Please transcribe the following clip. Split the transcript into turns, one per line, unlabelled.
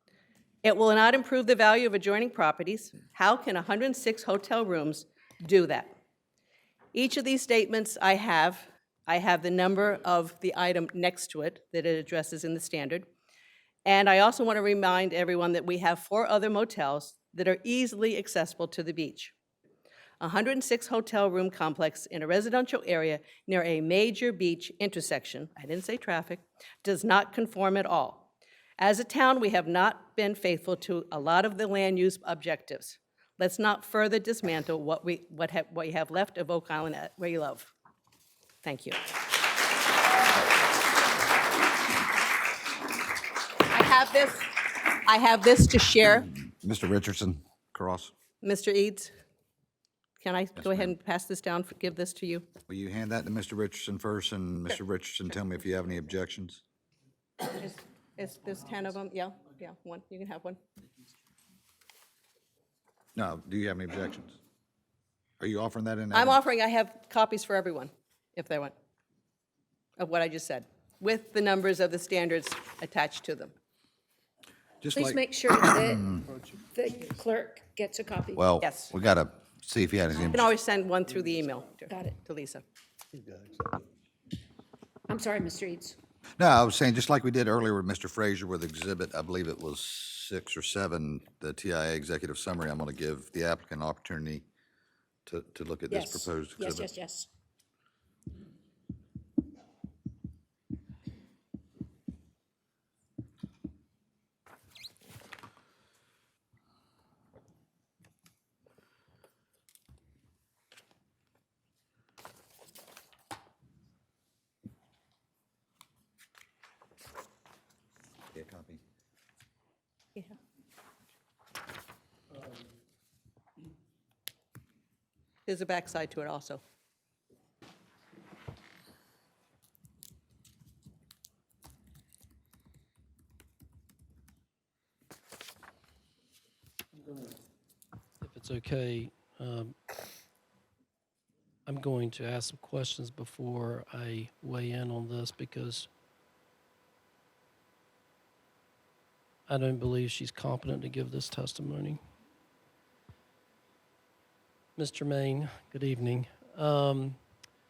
It will not improve the value of adjoining properties. How can 106 hotel rooms do that? Each of these statements I have, I have the number of the item next to it that it addresses in the standard. And I also want to remind everyone that we have four other motels that are easily accessible to the beach. A 106 hotel room complex in a residential area near a major beach intersection, I didn't say traffic, does not conform at all. As a town, we have not been faithful to a lot of the land use objectives. Let's not further dismantle what we, what have, what you have left of Oak Island at Ray Love. Thank you. I have this, I have this to share.
Mr. Richardson, cross.
Mr. Eads, can I go ahead and pass this down, give this to you?
Will you hand that to Mr. Richardson first, and Mr. Richardson, tell me if you have any objections?
Is, there's 10 of them, yeah, yeah, one, you can have one.
No, do you have any objections? Are you offering that in?
I'm offering, I have copies for everyone, if they want, of what I just said, with the numbers of the standards attached to them.
Just
Please
like-
make sure that the clerk gets a copy.
Well,
Yes.
we gotta see if he had any.
You can always send one through the email to-
Got it.
to Lisa.
I'm sorry, Mr. Eads.
No, I was saying, just like we did earlier with Mr. Frazier with exhibit, I believe it was six or seven, the TIA executive summary, I'm gonna give the applicant an opportunity to, to look at this
Yes.
proposed exhibit.
Yes, yes, yes.
Yeah, copy.
There's a backside to it also.
if it's okay, um, I'm going to ask some questions before I weigh in on this because I don't believe she's competent to give this testimony. Mr. Maine, good evening. Um,